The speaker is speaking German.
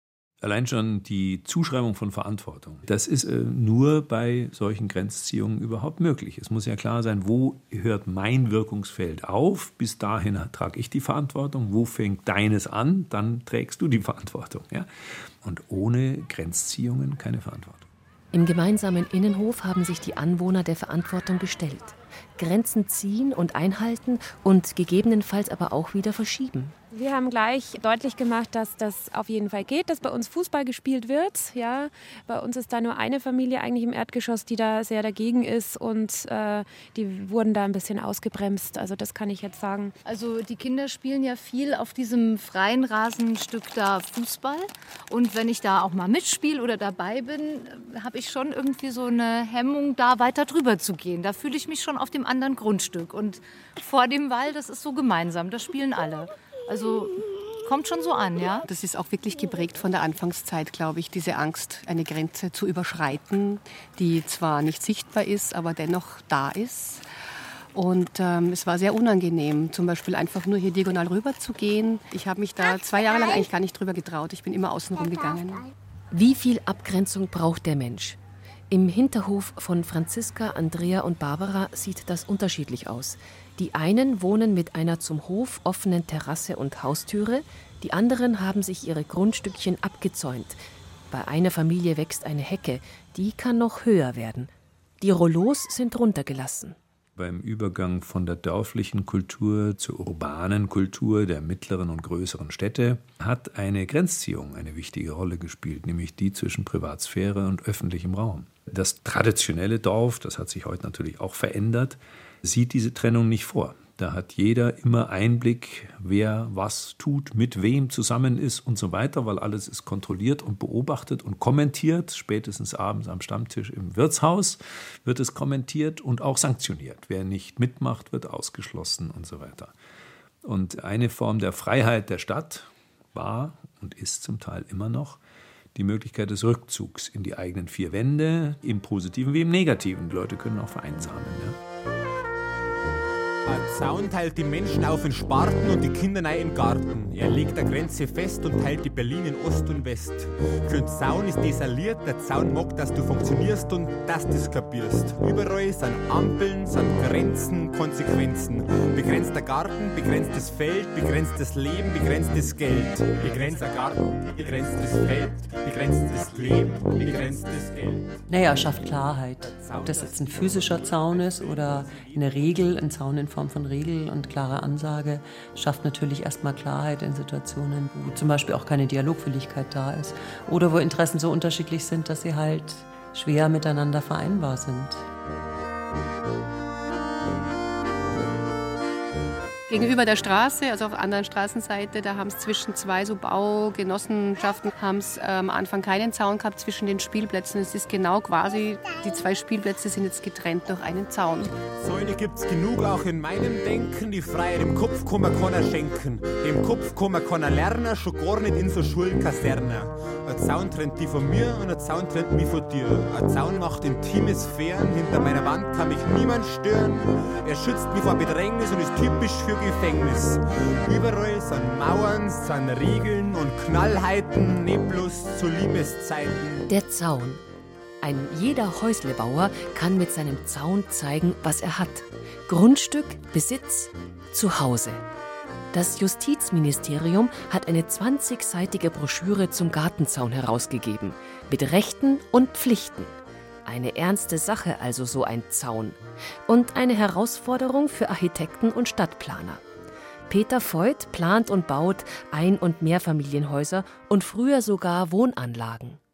Allein schon die Zuschreibung von Verantwortung. Das ist äh, nur bei solchen Grenzziehungen überhaupt möglich. Es muss ja klar sein, wo hört mein Wirkungsfeld auf? Bis dahin trage ich die Verantwortung. Wo fängt deines an? Dann trägst du die Verantwortung. Ja? Und ohne Grenzziehungen keine Verantwortung. Im gemeinsamen Innenhof haben sich die Anwohner der Verantwortung gestellt. Grenzen ziehen und einhalten und gegebenenfalls aber auch wieder verschieben. Wir haben gleich deutlich gemacht, dass das auf jeden Fall geht, dass bei uns Fußball gespielt wird. Ja, bei uns ist da nur eine Familie eigentlich im Erdgeschoss, die da sehr dagegen ist und äh, die wurden da ein bisschen ausgebremst. Also das kann ich jetzt sagen. Also die Kinder spielen ja viel auf diesem freien Rasenstück da Fußball und wenn ich da auch mal mitspiele oder dabei bin, habe ich schon irgendwie so eine Hemmung, da weiter drüber zu gehen. Da fühle ich mich schon auf dem anderen Grundstück und vor dem Wall, das ist so gemeinsam, da spielen alle. Also kommt schon so an, ja? Das ist auch wirklich geprägt von der Anfangszeit, glaube ich, diese Angst, eine Grenze zu überschreiten, die zwar nicht sichtbar ist, aber dennoch da ist. Und ähm, es war sehr unangenehm, zum Beispiel einfach nur hier diagonal rüber zu gehen. Ich habe mich da zwei Jahre lang eigentlich gar nicht drüber getraut. Ich bin immer außen rum gegangen. Wie viel Abgrenzung braucht der Mensch? Im Hinterhof von Franziska, Andrea und Barbara sieht das unterschiedlich aus. Die einen wohnen mit einer zum Hof offenen Terrasse und Haustüre, die anderen haben sich ihre Grundstückchen abgezäunt. Bei einer Familie wächst eine Hecke, die kann noch höher werden. Die Rollos sind runtergelassen. Beim Übergang von der dörflichen Kultur zur urbanen Kultur der mittleren und größeren Städte hat eine Grenzziehung eine wichtige Rolle gespielt, nämlich die zwischen Privatsphäre und öffentlichem Raum. Das traditionelle Dorf, das hat sich heute natürlich auch verändert, sieht diese Trennung nicht vor. Da hat jeder immer Einblick, wer was tut, mit wem zusammen ist und so weiter, weil alles ist kontrolliert und beobachtet und kommentiert. Spätestens abends am Stammtisch im Wirtshaus wird es kommentiert und auch sanktioniert. Wer nicht mitmacht, wird ausgeschlossen und so weiter. Und eine Form der Freiheit der Stadt war und ist zum Teil immer noch die Möglichkeit des Rückzugs in die eigenen vier Wände, im Positiven wie im Negativen. Die Leute können auch vereinsamen. Ja. Ein Zaun teilt die Menschen auf in Sparten und die Kinder rein in Garten. Er legt der Grenze fest und teilt die Berlin in Ost und West. Für den Zaun ist desaliert, der Zaun mag, dass du funktionierst und dass du es kapierst. Überall sind Ampeln, sind Grenzen, Konsequenzen. Begrenzter Garten, begrenztes Feld, begrenztes Leben, begrenztes Geld. Begrenzter Garten, begrenztes Feld, begrenztes Leben, begrenztes Geld. Naja, schafft Klarheit. Ob das jetzt ein physischer Zaun ist oder eine Regel, ein Zaun in Form von Regel und klarer Ansage schafft natürlich erstmal Klarheit in Situationen, wo zum Beispiel auch keine Dialogwilligkeit da ist oder wo Interessen so unterschiedlich sind, dass sie halt schwer miteinander vereinbar sind. Gegenüber der Straße, also auf der anderen Straßenseite, da haben es zwischen zwei so Baugenossenschaften haben äh, am Anfang keinen Zaun gehabt zwischen den Spielplätzen. Es ist genau quasi, die zwei Spielplätze sind jetzt getrennt durch einen Zaun. Säule gibt's genug auch in meinem Denken, die Freiheit im Kopf kann man keiner schenken. Im Kopf kann man keiner lernen, schon gar nicht in so Schulkaserne. Ein Zaun trennt die von mir und ein Zaun trennt mich von dir. Ein Zaun macht intime Sphären, hinter meiner Wand kann mich niemand stören. Er schützt mich vor Bedrängnis und ist typisch für Gefängnis. Überall sind Mauern, sind Regeln und Knallheiten, neblos zu Liebeszeiten. Der Zaun. Ein jeder Häuslebauer kann mit seinem Zaun zeigen, was er hat. Grundstück, Besitz, Zuhause. Das Justizministerium hat eine 20-seitige Broschüre zum Gartenzaun herausgegeben, mit Rechten und Pflichten. Eine ernste Sache also so ein Zaun. Und eine Herausforderung für Architekten und Stadtplaner. Peter Voigt plant und baut Ein- und Mehrfamilienhäuser und früher sogar Wohnanlagen.